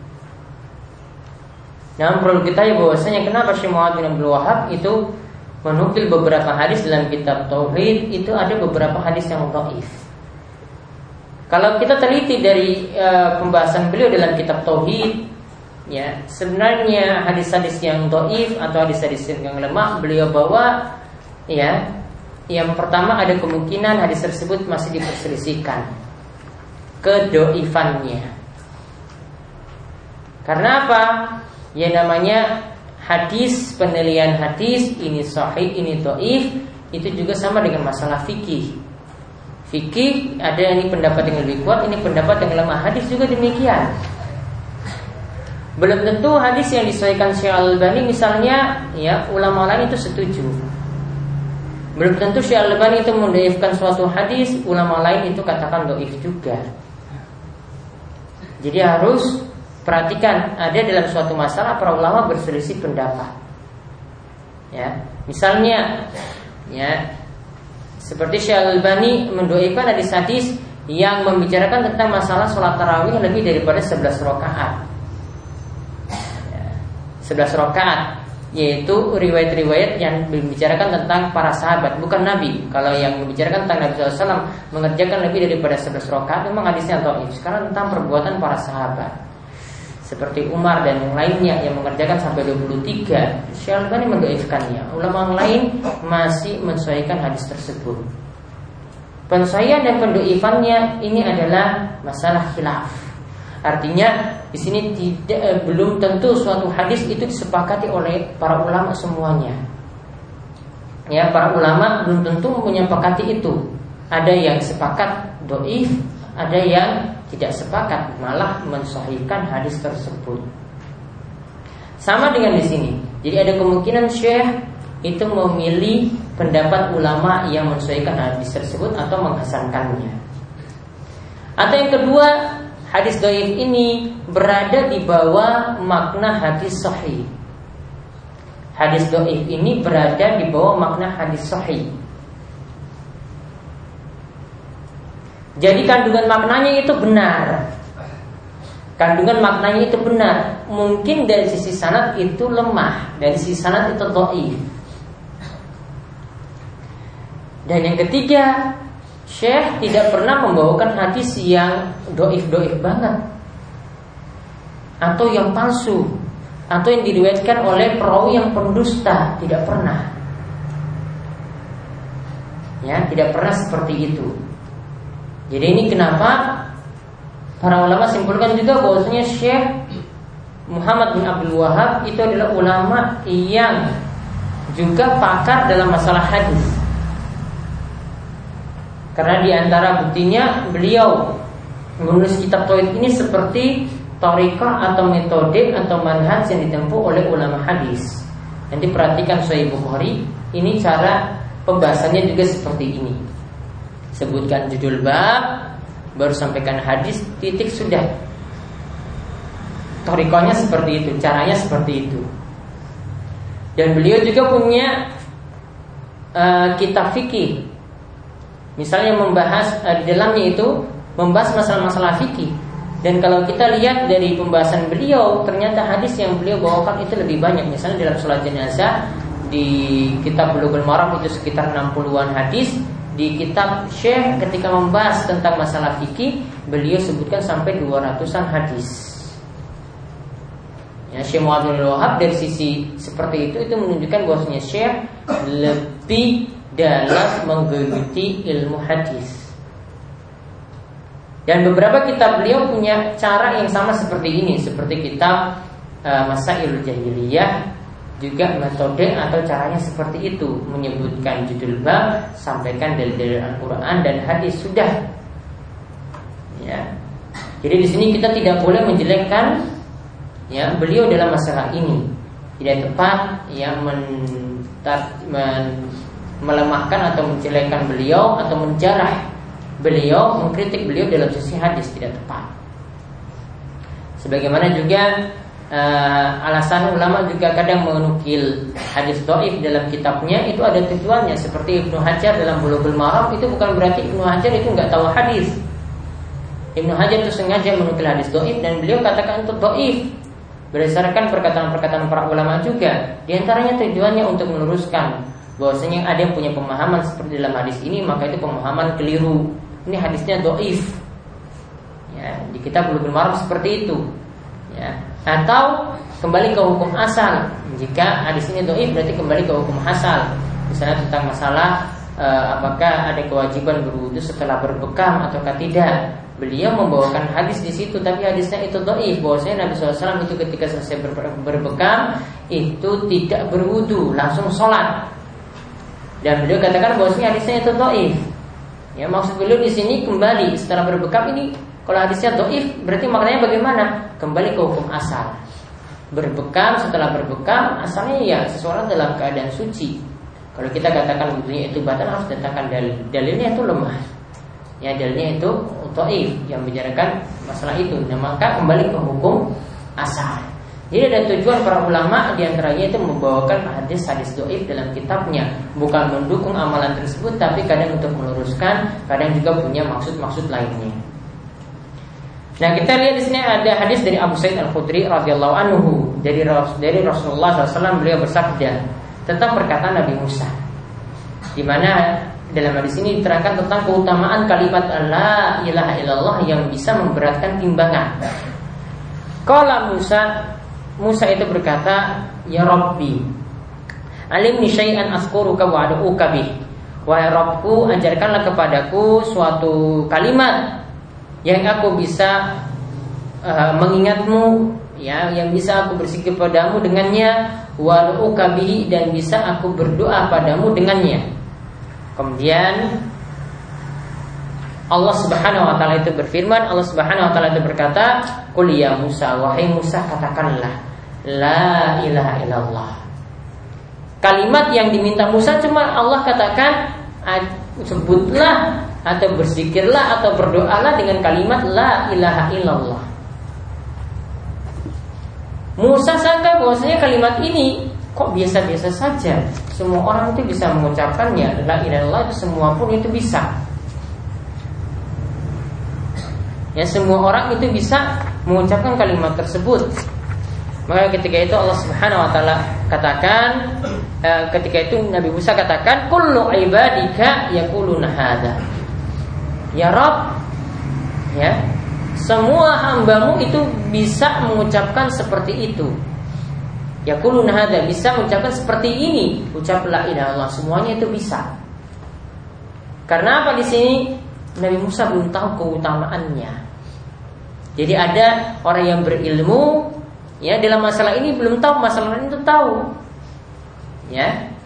Namun perlu kita ya bahwasanya kenapa Syekh Muhammad bin Abdul Wahab itu menukil beberapa hadis dalam kitab Tauhid itu ada beberapa hadis yang doif. Kalau kita teliti dari uh, pembahasan beliau dalam kitab Tauhid, ya sebenarnya hadis-hadis yang doif atau hadis-hadis yang lemah beliau bawa, ya yang pertama ada kemungkinan hadis tersebut masih diperselisihkan kedoifannya. Karena apa? Ya namanya hadis penilaian hadis ini sahih ini doif itu juga sama dengan masalah fikih fikih ada ini pendapat yang lebih kuat, ini pendapat yang lemah. Hadis juga demikian. Belum tentu hadis yang disesuaikan Syekh Al-Albani misalnya ya ulama lain itu setuju. Belum tentu Syekh Al-Albani itu mendoifkan suatu hadis, ulama lain itu katakan doif juga. Jadi harus perhatikan ada dalam suatu masalah para ulama berselisih pendapat. Ya, misalnya ya seperti Syekh Al-Bani mendoakan hadis-hadis yang membicarakan tentang masalah sholat tarawih lebih daripada 11 rakaat. 11 rakaat yaitu riwayat-riwayat yang membicarakan tentang para sahabat bukan Nabi. Kalau yang membicarakan tentang Nabi SAW mengerjakan lebih daripada 11 rakaat memang hadisnya atau sekarang tentang perbuatan para sahabat. seperti Umar dan yang lainnya yang mengerjakan sampai 23 Syekh Albani mendoifkannya ulama lain masih mensesuaikan hadis tersebut. Penyesuaian dan pendoifannya ini adalah masalah khilaf artinya di sini tidak eh, belum tentu suatu hadis itu disepakati oleh para ulama semuanya ya para ulama belum tentu menyepakati itu ada yang sepakat doif ada yang tidak sepakat malah mensahihkan hadis tersebut. Sama dengan di sini. Jadi ada kemungkinan Syekh itu memilih pendapat ulama yang mensahihkan hadis tersebut atau menghasankannya. Atau yang kedua, hadis doif ini berada di bawah makna hadis sahih. Hadis doif ini berada di bawah makna hadis sahih. Jadi kandungan maknanya itu benar. Kandungan maknanya itu benar. Mungkin dari sisi sanad itu lemah, dari sisi sanad itu dhaif. Dan yang ketiga, Syekh tidak pernah membawakan hadis yang doif-doif banget. Atau yang palsu. Atau yang diriwayatkan oleh perawi yang pendusta. Tidak pernah. Ya tidak pernah seperti itu. Jadi ini kenapa para ulama simpulkan juga bahwasanya Syekh Muhammad bin Abdul Wahab itu adalah ulama yang juga pakar dalam masalah hadis. Karena di antara buktinya beliau menulis kitab tauhid ini seperti torikah atau metode atau manhaj yang ditempuh oleh ulama hadis. Nanti perhatikan Sahih Bukhari, ini cara pembahasannya juga seperti ini. Sebutkan judul bab baru sampaikan hadis titik sudah. Torikonya seperti itu caranya seperti itu. Dan beliau juga punya uh, kitab fikih. Misalnya membahas uh, di dalamnya itu membahas masalah-masalah fikih dan kalau kita lihat dari pembahasan beliau ternyata hadis yang beliau bawakan itu lebih banyak misalnya dalam sholat jenazah di kitab Bulughul Maram itu sekitar 60-an hadis di kitab Syekh ketika membahas tentang masalah fikih beliau sebutkan sampai 200-an hadis. Ya, Syekh Muhammad Wahab dari sisi seperti itu itu menunjukkan bahwasanya Syekh lebih dalam menggeluti ilmu hadis. Dan beberapa kitab beliau punya cara yang sama seperti ini, seperti kitab uh, Masail Jahiliyah juga metode atau caranya seperti itu menyebutkan judul bab sampaikan dalil-dalil Al-Qur'an dan hadis sudah. Ya. Jadi di sini kita tidak boleh menjelekkan ya beliau dalam masalah ini. Tidak tepat yang men, men, melemahkan atau menjelekkan beliau atau menjarah beliau mengkritik beliau dalam sisi hadis tidak tepat. Sebagaimana juga uh, alasan ulama juga kadang menukil hadis doif dalam kitabnya itu ada tujuannya. Seperti Ibnu Hajar dalam Bulughul Maram itu bukan berarti Ibnu Hajar itu nggak tahu hadis. Ibnu Hajar itu sengaja menukil hadis doif dan beliau katakan itu doif berdasarkan perkataan-perkataan para ulama juga. Di antaranya tujuannya untuk meluruskan bahwasanya ada yang punya pemahaman seperti dalam hadis ini maka itu pemahaman keliru ini hadisnya doif. Ya di kitab Bulughul Maram seperti itu. Ya atau kembali ke hukum asal. Jika hadis ini doif berarti kembali ke hukum asal. Misalnya tentang masalah e, apakah ada kewajiban berwudu setelah berbekam ataukah tidak. Beliau membawakan hadis di situ tapi hadisnya itu doif. Bahwasanya Nabi SAW itu ketika selesai ber, berbekam itu tidak berwudu langsung sholat. Dan beliau katakan bahwasanya hadisnya itu doif ya maksud beliau di sini kembali setelah berbekam ini kalau hadisnya doif berarti maknanya bagaimana? Kembali ke hukum asal. Berbekam setelah berbekam asalnya ya seseorang dalam keadaan suci. Kalau kita katakan wudhunya itu batal harus datangkan dalil. Dalilnya itu lemah. Ya dalilnya itu doif yang membicarakan masalah itu. Nah maka kembali ke hukum asal. Jadi ada tujuan para ulama di antaranya itu membawakan hadis-hadis doif dalam kitabnya. Bukan mendukung amalan tersebut tapi kadang untuk meluruskan Kadang juga punya maksud-maksud lainnya. Nah kita lihat di sini ada hadis dari Abu Sa'id Al Khudri radhiyallahu anhu. Dari dari Rasulullah SAW beliau bersabda tentang perkataan Nabi Musa, di mana dalam hadis ini diterangkan tentang keutamaan kalimat La ilaha illallah yang bisa memberatkan timbangan. Kala Musa Musa itu berkata, "Ya Rabbi, alimni syai'an azkuruka wa ad'uka bih." Wahai Rabbku, ajarkanlah kepadaku suatu kalimat yang aku bisa uh, mengingatmu ya yang bisa aku bersihkan padamu dengannya walau kabihi dan bisa aku berdoa padamu dengannya kemudian Allah Subhanahu wa taala itu berfirman Allah Subhanahu wa taala itu berkata qul ya Musa wahai Musa katakanlah la ilaha illallah kalimat yang diminta Musa cuma Allah katakan sebutlah atau berzikirlah atau berdoalah dengan kalimat la ilaha illallah Musa sangka bahwasanya kalimat ini kok biasa-biasa saja. Semua orang itu bisa mengucapkannya. La ilaha itu semua pun itu bisa. Ya semua orang itu bisa mengucapkan kalimat tersebut. Maka ketika itu Allah Subhanahu wa taala katakan eh, ketika itu Nabi Musa katakan kullu ibadika yaquluna hadza. Ya Rabb ya semua hambamu itu bisa mengucapkan seperti itu. Ya hada bisa mengucapkan seperti ini. Ucap la ilaha semuanya itu bisa. Karena apa di sini? Nabi Musa belum tahu keutamaannya. Jadi ada orang yang berilmu ya dalam masalah ini belum tahu masalah ini itu tahu. Ya.